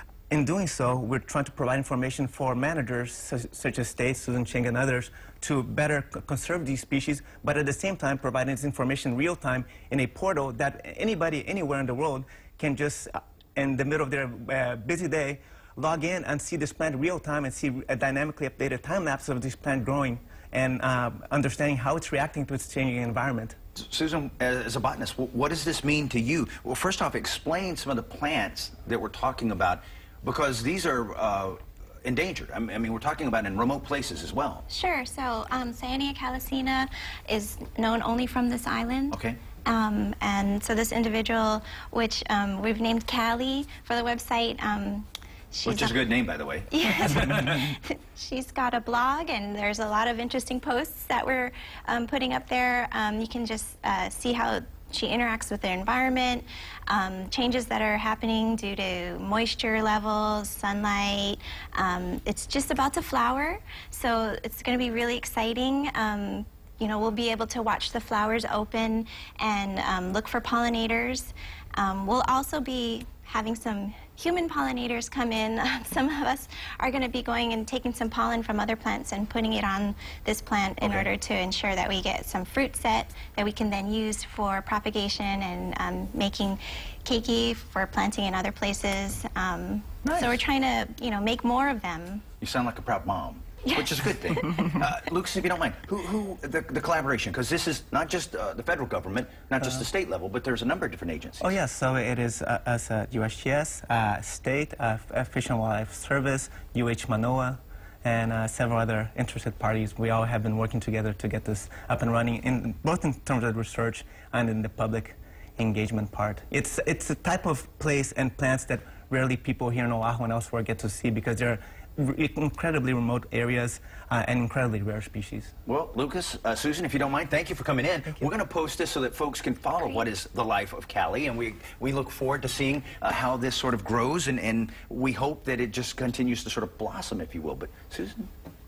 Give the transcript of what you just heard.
in doing so, we're trying to provide information for managers, such, such as State, Susan Ching and others, to better conserve these species, but at the same time providing this information real time in a portal that anybody anywhere in the world can just, uh, in the middle of their uh, busy day, log in and see this plant real time and see a dynamically updated time lapse of this plant growing and uh, understanding how it's reacting to its changing environment. Susan, as a botanist, what does this mean to you? Well, first off, explain some of the plants that we're talking about because these are uh, endangered. I mean, we're talking about in remote places as well. Sure. So, um, calycina is known only from this island. Okay. Um, and so this individual, which um, we've named Caly for the website, um, She's Which is a, a good name, by the way. Yes. She's got a blog, and there's a lot of interesting posts that we're um, putting up there. Um, you can just uh, see how she interacts with the environment, um, changes that are happening due to moisture levels, sunlight. Um, it's just about to flower, so it's going to be really exciting. Um, you know, we'll be able to watch the flowers open and um, look for pollinators. Um, we'll also be having some human pollinators come in. some of us are going to be going and taking some pollen from other plants and putting it on this plant in okay. order to ensure that we get some fruit set that we can then use for propagation and um, making keiki for planting in other places. Um, nice. So we're trying to, you know, make more of them. You sound like a proud mom which is a good thing. uh, Lucas, if you don't mind, who, who the, the collaboration, because this is not just uh, the federal government, not just uh, the state level, but there's a number of different agencies. Oh, yes, so it is uh, us at USGS, uh, State, uh, Fish and Wildlife Service, UH Manoa, and uh, several other interested parties. We all have been working together to get this up and running, in, both in terms of research and in the public engagement part. It's, it's a type of place and plants that rarely people here in Oahu and elsewhere get to see because they're incredibly remote areas uh, and incredibly rare species. Well, Lucas, uh, Susan, if you don't mind, thank you for coming in. We're going to post this so that folks can follow Great. what is the life of Caly, and we, we look forward to seeing uh, how this sort of grows, and, and we hope that it just continues to sort of blossom, if you will. But Susan,